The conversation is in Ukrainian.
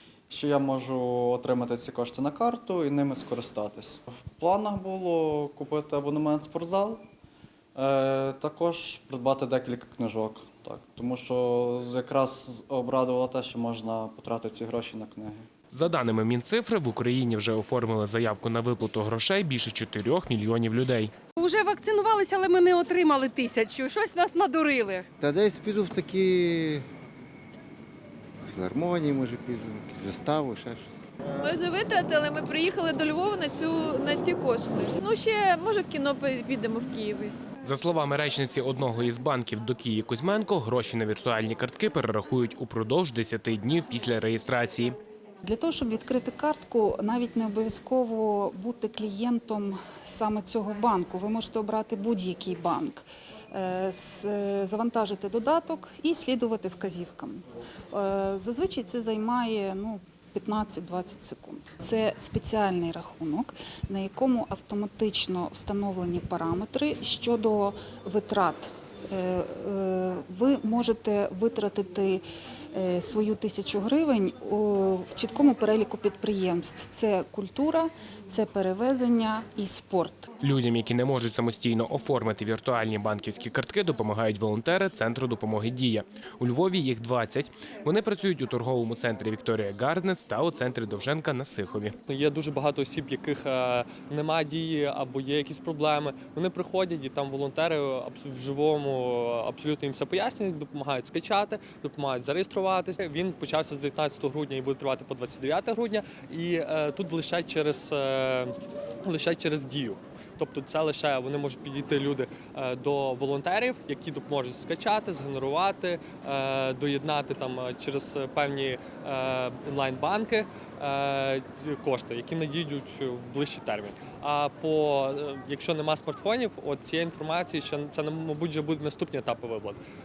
що я можу отримати ці кошти на карту і ними скористатись. В планах було купити абонемент спортзал, також придбати декілька книжок. Так, тому що якраз обрадувало те, що можна потратити ці гроші на книги. За даними Мінцифри, в Україні вже оформили заявку на виплату грошей більше 4 мільйонів людей. Уже вакцинувалися, але ми не отримали тисячу. Щось нас надурили. Та десь піду в такі філармонії, може піду, якусь виставу, ще щось. Ми вже витратили, ми приїхали до Львова на цю на ці кошти. Ну ще може в кіно підемо в Києві. За словами речниці одного із банків Докії Кузьменко, гроші на віртуальні картки перерахують упродовж 10 днів після реєстрації. Для того, щоб відкрити картку, навіть не обов'язково бути клієнтом саме цього банку. Ви можете обрати будь-який банк, е, е, завантажити додаток і слідувати вказівкам. Е, Зазвичай це займає ну, 15-20 секунд. Це спеціальний рахунок, на якому автоматично встановлені параметри щодо витрат. Е, е, Ви можете витратити е, свою тисячу гривень у- в чіткому переліку підприємств. Це культура, це перевезення і спорт. Людям, які не можуть самостійно оформити віртуальні банківські картки, допомагають волонтери Центру допомоги Дія. У Львові їх 20. Вони працюють у торговому центрі Вікторія Гарднес та у центрі Довженка на Сихові. Є дуже багато осіб, яких немає дії або є якісь проблеми. Вони приходять і там волонтери в живому абсолютно їм все пояснюють, допомагають скачати, допомагають зареєструватися. Він почався з 19 грудня і буде тривати по 29 грудня. І е, тут лише через е, лише через дію. Тобто це лише вони можуть підійти люди е, до волонтерів, які допоможуть скачати, згенерувати, е, доєднати там е, через певні е, онлайн-банки е, кошти, які надійдуть в ближчий термін. А по е, якщо нема смартфонів, от цієї інформації ще це мабуть вже будуть наступні етапи виплат.